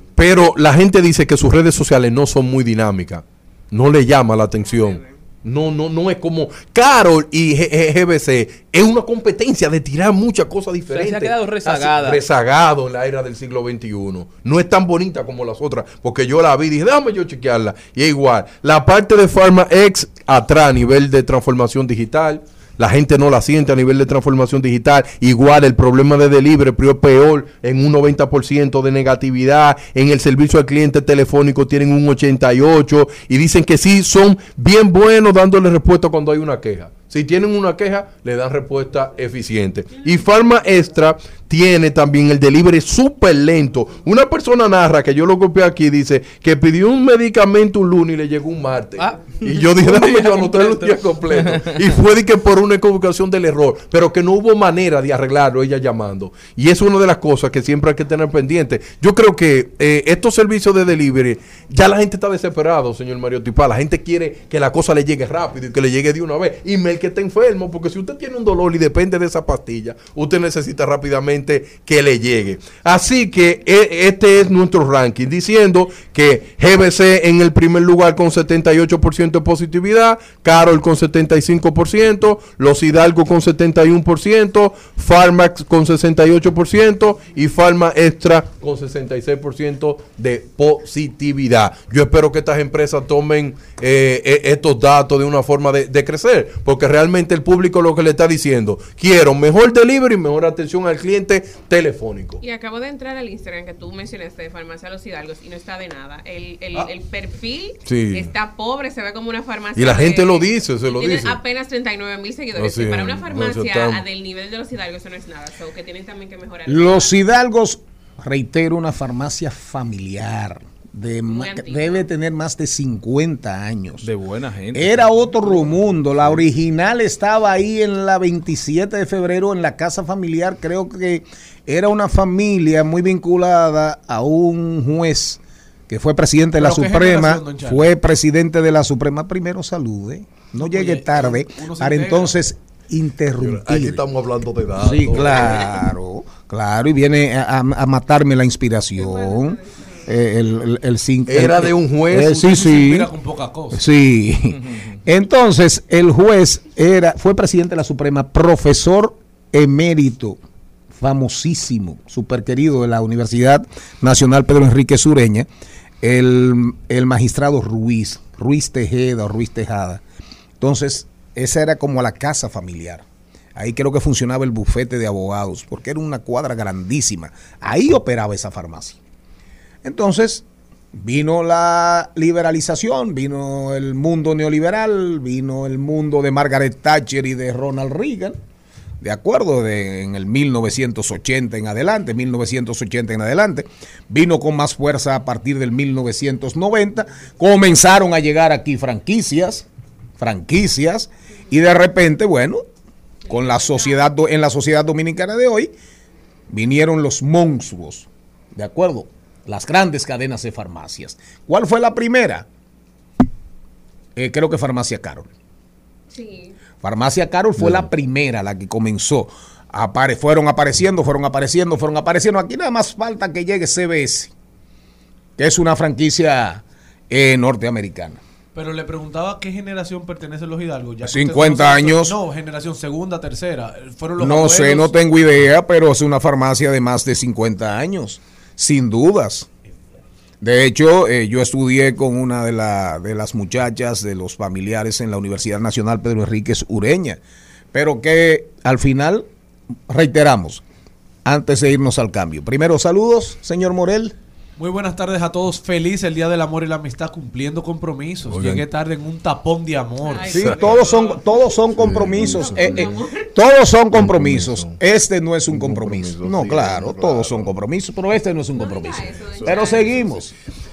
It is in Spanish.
Pero la gente dice que sus redes sociales no son muy dinámicas. No le llama la atención. No, no, no es como Carol y GBC. Es una competencia de tirar muchas cosas diferentes. ha quedado rezagada. Rezagado en la era del siglo XXI. No es tan bonita como las otras. Porque yo la vi y dije, déjame yo chequearla. Y es igual. La parte de Pharma X atrás a nivel de transformación digital. La gente no la siente a nivel de transformación digital. Igual el problema de delivery peor en un 90% de negatividad. En el servicio al cliente telefónico tienen un 88%. Y dicen que sí, son bien buenos dándole respuesta cuando hay una queja. Si tienen una queja, le dan respuesta eficiente. Y Pharma Extra tiene también el delivery súper lento. Una persona narra, que yo lo copié aquí, dice que pidió un medicamento un lunes y le llegó un martes. Ah. Y yo dije, déjame yo anotar el día completo. Y fue de que por una equivocación del error, pero que no hubo manera de arreglarlo, ella llamando. Y es una de las cosas que siempre hay que tener pendiente. Yo creo que eh, estos servicios de delivery, ya la gente está desesperado, señor Mario Tipa. La gente quiere que la cosa le llegue rápido y que le llegue de una vez. Y me que está enfermo, porque si usted tiene un dolor y depende de esa pastilla, usted necesita rápidamente que le llegue. Así que eh, este es nuestro ranking, diciendo que GBC en el primer lugar con 78% de positividad, Carol con 75%, Los Hidalgo con 71%, Farmax con 68% y Pharma Extra con 66% de positividad. Yo espero que estas empresas tomen eh, eh, estos datos de una forma de, de crecer, porque porque realmente el público lo que le está diciendo, quiero mejor delivery y mejor atención al cliente telefónico. Y acabo de entrar al Instagram que tú mencionaste de Farmacia Los Hidalgos y no está de nada. El, el, Ah. el perfil Sí. está pobre, se ve como una farmacia. Y la gente de- lo dice, se lo tiene dice. apenas 39 mil seguidores. Así y para una farmacia del nivel de Los Hidalgos eso no es nada. So, que tienen también que mejorar. Los Hidalgos, reitero, una farmacia familiar. De debe tener más de 50 años. De buena gente. Era otro mundo. La original estaba ahí en la 27 de febrero en la casa familiar. Creo que era una familia muy vinculada a un juez que fue presidente de la ¿Pero qué Suprema. Fue presidente de la Suprema. Primero salude. No llegue Oye, tarde para entonces interrumpir. Aquí estamos hablando de datos. Sí, claro, claro, y viene a, a- a matarme la inspiración. Eh, el, el- Era de un juez. eh, sí, sí. con poca cosa. Sí. Entonces, el juez era, fue presidente de la Suprema, profesor emérito, famosísimo, súper querido de la Universidad Nacional Pedro Enrique Sureña, el, el magistrado Ruiz, Ruiz Tejeda o Ruiz Tejada. Entonces, esa era como la casa familiar. Ahí creo que funcionaba el bufete de abogados, porque era una cuadra grandísima. Ahí operaba esa farmacia. Entonces, vino la liberalización, vino el mundo neoliberal, vino el mundo de Margaret Thatcher y de Ronald Reagan, de acuerdo, en el 1980 en adelante, 1980 en adelante, vino con más fuerza a partir del 1990, comenzaron a llegar aquí franquicias, franquicias, y de repente, bueno, con la sociedad, en la sociedad dominicana de hoy, vinieron los monstruos, ¿de acuerdo? Las grandes cadenas de farmacias. ¿Cuál fue la primera? Eh, creo que Farmacia Carol. Sí. Farmacia Carol fue la primera, la que comenzó. Apare- fueron apareciendo, fueron apareciendo, fueron apareciendo. Aquí nada más falta que llegue CBS, que es una franquicia eh, norteamericana. Pero le preguntaba a qué generación pertenecen los Hidalgos. Ya que 50 usted conoce- años. No, generación segunda, tercera. Fueron los No sé, no tengo idea, pero es una farmacia de más de 50 años, sin dudas. De hecho, eh, yo estudié con una de, la- de las muchachas de los familiares en la Universidad Nacional Pedro Enríquez Ureña, pero que al final, reiteramos, antes de irnos al cambio. Primero, saludos, señor Morel. Muy buenas tardes a todos. Feliz el Día del Amor y la Amistad cumpliendo compromisos. Oigan. Llegué tarde en un tapón de amor. Ay, Sí, todos son, todos son compromisos. eh, eh, todos son compromisos. Este no es un compromiso. No, claro, todos son compromisos, pero este no es un compromiso. Pero seguimos.